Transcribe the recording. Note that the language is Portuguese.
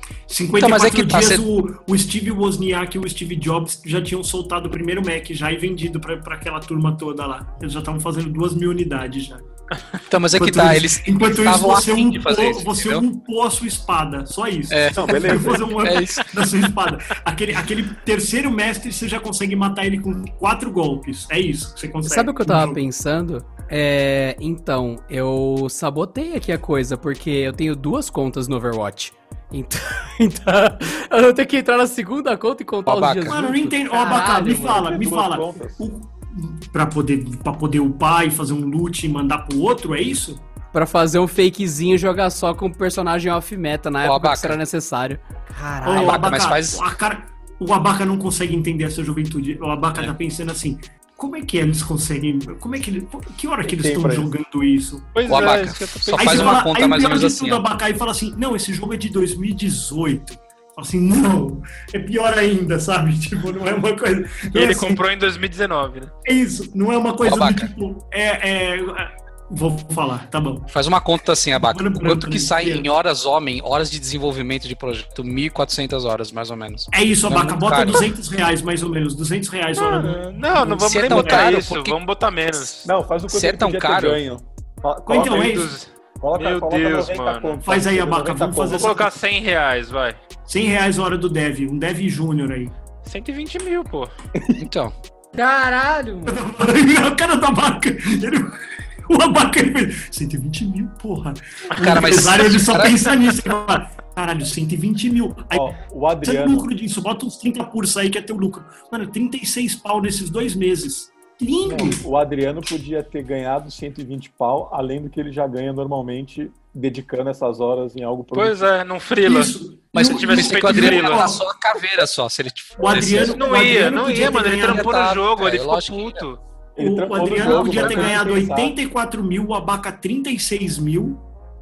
54 Então, mas é que tá, dias cê- o, o Steve Wozniak e o Steve Jobs já tinham soltado o primeiro Mac já e vendido pra, pra aquela turma toda lá. Eles já estavam fazendo duas mil unidades já. Então, mas é que Enquanto tá. isso- Eles Enquanto isso, estavam você, afim de upou, fazer isso, você é entendeu? upou a sua espada. Só isso. É. Não, beleza. Você fazer um up É isso. da sua espada. Aquele, aquele terceiro mestre, você já consegue matar ele com quatro golpes. É isso que você consegue. Sabe o que eu tava No jogo. pensando? É, então, eu sabotei aqui a coisa, porque eu tenho duas contas no Overwatch. Então, então, eu vou ter que entrar na segunda conta e contar Babaca. os dias. Mano, eu não juntos. entendo. Ó, Abacá, me Caralho, mano. fala, me Duas fala. contas. O- Pra poder, pra poder upar e fazer um loot e mandar pro outro, é isso? Pra fazer um fakezinho e jogar só com o personagem off-meta na época abaca. que será necessário. Ô, Caralho. Abaca, mas faz- a cara- o Abaca não consegue entender essa juventude. O É. Abaca tá pensando assim. Como é que eles conseguem? Como é que ele- Que hora que eles Tem estão pra isso. jogando isso? Pois é, O abaca. isso que eu tô Só pensando. faz você uma fala- conta aí o mais ou pior de menos tudo, assim, ó. Abacá e fala assim: não, esse jogo é de 2018. Fala assim, não, é pior ainda, sabe? Tipo, não é uma coisa. E não é ele assim, comprou em 2019, né? É isso, não é uma coisa do Abaca. tipo. É, é, é, Vou falar, tá bom. Faz uma conta assim, Abaca. Olha o O quanto branco que ali, sai inteiro. em horas homem, horas de desenvolvimento de projeto? 1.400 horas, mais ou menos. É isso, Não é Abaca, muito bota caro. 200 reais mais ou menos. 200 reais, hora. Ah, Não, não vamos Se é nem tão botar caro, isso, por que- vamos botar menos. Não, faz o que Se é ele tão podia ter caro- ganho. Fala- Coloca, Então, é aí, isso. coloca, Meu coloca Deus, 90 mano. contas, Faz aí, 90 Abaca, vamos contas. Vou fazer colocar 100 reais, vai. 100 reais a hora do dev, um dev júnior aí. 120 mil, pô. Então, Caralho, mano. o cara do Abaca, ele- o Abaca, ele fez 120 mil, porra. Cara, o mas- empresário, ele só Caralho. pensa nisso. Ele fala, caralho, 120 mil. Aí, Ó, o você tem Adriano, lucro disso, bota uns 30 cursos aí que é teu lucro. Mano, 36 pau nesses dois meses. Lindo! o Adriano podia ter ganhado 120 pau, além do que ele já ganha normalmente, dedicando essas horas em algo Pois é, não frila. Isso. mas E se o- eu tivesse tivesse feito que o Adriano grilo. era só a caveira só, se ele é O Adriano- Não O ia, Adriano não podia ia, ter mano. Ele ganhado. trampou no Tá, jogo, é, ele ficou lógico que ia. puto. Ele O, trampou no Adriano jogo, podia vai ter pra ganhado compensar. 84 mil, o Abaca 36 mil,